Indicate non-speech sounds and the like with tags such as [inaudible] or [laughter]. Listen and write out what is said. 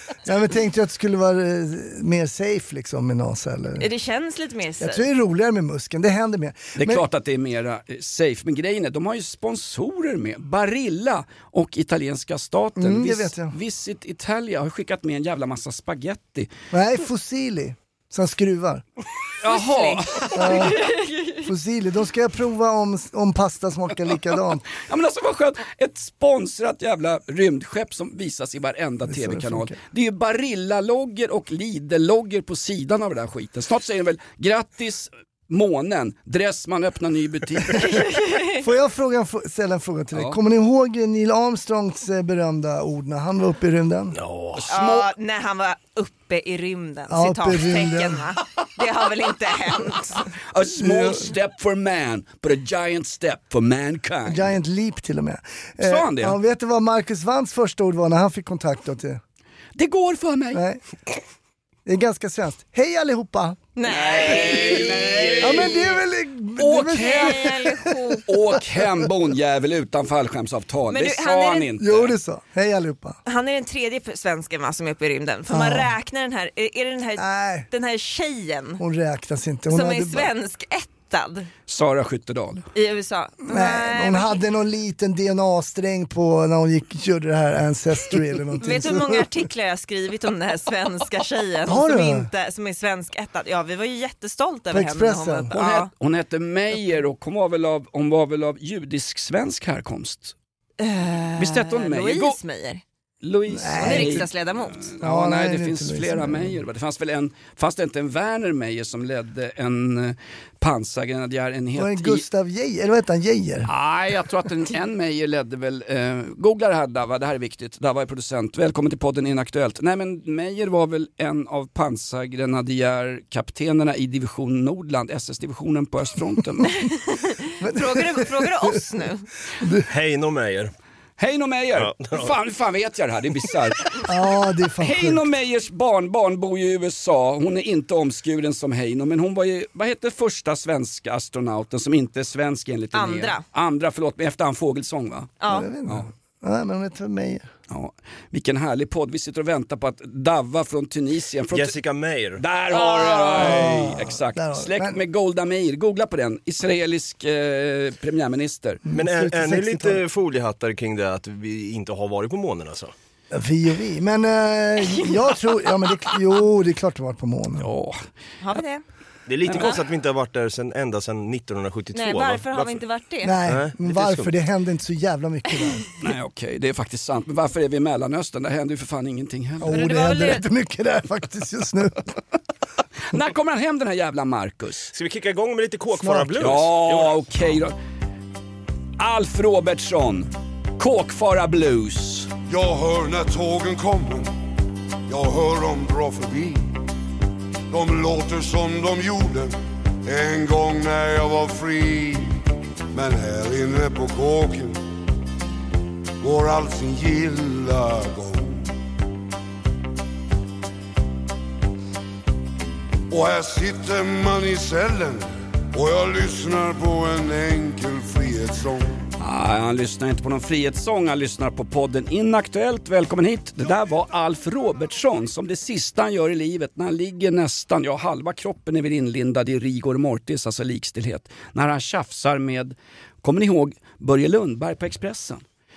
ja, men tänkte jag att det skulle vara eh, mer safe liksom med NASA eller? Det känns lite mer Jag safe. tror det är roligare med muskeln, det händer mer. Det är men, klart att det är mera eh, safe, men grejen är de har ju sponsorer med. Barilla och italienska staten. Mm, det Vis- vet jag. Visit Italia har skickat med en jävla massa spaghetti. Nej, Fossili. Som skruvar. Jaha! Fossili, de ska jag prova om, om pasta [laughs] smakar likadant. Ja men alltså vad skönt, ett sponsrat jävla rymdskepp som visas i varenda är så det tv-kanal. funkar. Det är ju Barilla-logger och Lidl-logger på sidan av den här skiten. Snart säger de väl grattis månen, Dressman öppnar ny [laughs] butik. Får jag fråga, en fr- ställa en fråga till dig? Ja. Kommer ni ihåg Neil Armstrongs eh, berömda ord när han var uppe i rymden? Ja, när han var uppe i rymden, Ja, uppe i citattecken rymden. va? Det har väl inte hänt? a small step for man, but a giant step for mankind. Giant Leap till och med. Sa Eh, han det? Ja, vet du vad Marcus Wands första ord var när han fick kontakt då till... Det går för mig. Nej. Det är ganska svenskt. Hej allihopa! Nej, Ja men det är väl... det är Åk väl- hem! allihop. Åk hem bondjävel utan fallskärmsavtal. Men Det du, han sa är han en- inte. Jo det sa Hej allihopa. Han är den tredje p- svensken va, som är uppe i rymden. Får man räkna den här, är är det den här, Nej. den här tjejen Hon räknas inte. Hon som hade är bara- svenskättad Sara Skyttedal. i USA? Nej, hon men- hade någon liten DNA-sträng på när hon gick, körde det här [laughs] Ancestry eller någonting. Vet du hur många artiklar jag har skrivit om den här svenska tjejen Har som, du? inte, som är svenkättad? Ja, vi var ju jättestolta över henne. när hon var Expressen? uppe. Hon, Ja. het, hon hette Meyer och hon var väl av, hon var väl av judisk-svensk härkomst. Visst hette hon Meyer? Go- Louise Meyer. Louise. Hon är Nej. riksdagsledamot. Ja, Ja, nej, nej, det det är finns inte flera Louise. Meijer. va? Det fanns väl en, fanns det inte en Werner Meijer som ledde en eh, pansargrenadjärenhet? Var det i- Gustav Geijer? Eller vad hette han? Geijer? Nej, jag tror att en, en Meijer ledde väl... Eh, googla det här Dava, det här är viktigt. Dava är producent. Välkommen till podden Inaktuellt. Nej men Meijer var väl en av pansargrenadjärkaptenerna i division Nordland, SS-divisionen på östfronten. [laughs] va? Frågar du, frågar du oss nu? Heino Meyer. Heino Meijer! Ja. Hur fan, hur fan vet jag det här? Det är bisarrt. Ja, det är [laughs] fan sjukt. Heino Meijers barnbarn bor ju i USA. Hon är inte omskuren som Heino, men hon var ju, vad hette första svenska astronauten som inte är svensk enligt Linné? Andra. Andra, förlåt, men efter Ann Fågelsång va? Ja. Jag vet inte. Nej, men hon heter Meijer. Ja. Vilken härlig podd. Vi sitter och väntar på att Davva från Tunisien, från Jessica Meyer. Där har du den! Exakt. Ah. Där har du. Släkt Men- med Golda Meir. Googla på den. Israelisk eh, premiärminister. Men är, Slutet är ni 60-talet. lite foliehattar kring det att vi inte har varit på månen alltså? Vi och vi. Men eh, jag tror, ja men det, jo det är klart det var på månen. Ja, Har vi det? Det är lite konstigt att vi inte har varit där sen, ända sedan 1972. Nej, va? varför har vi inte varit det? Nej, Nej, men lite varför? skumt. Det hände inte så jävla [laughs] mycket där. nej okej, det är faktiskt sant. Men varför är vi i Mellanöstern? Där händer ju för fan ingenting heller. Jo, det det var händer väl- rätt mycket där faktiskt just nu. [laughs] När kommer han hem den här jävla Marcus? Ska vi kicka igång med lite kåkfararblues? Ja, okej då. Alf Robertsson, Kåkfara Blues. Jag hör när tågen kommer, jag hör dem dra förbi. De låter som de gjorde en gång när jag var fri. Men här inne på kåken går allt sin gilla gång. Och här sitter man i cellen och jag lyssnar på en enkel frihetssång. Ah, han lyssnar inte på någon frihetssång, han lyssnar på podden Inaktuellt. Välkommen hit! Det där var Alf Robertsson som det sista han gör i livet när han ligger nästan, ja halva kroppen är väl inlindad i rigor mortis, alltså likstillhet. När han tjafsar med, kommer ni ihåg Börje Lundberg på Expressen?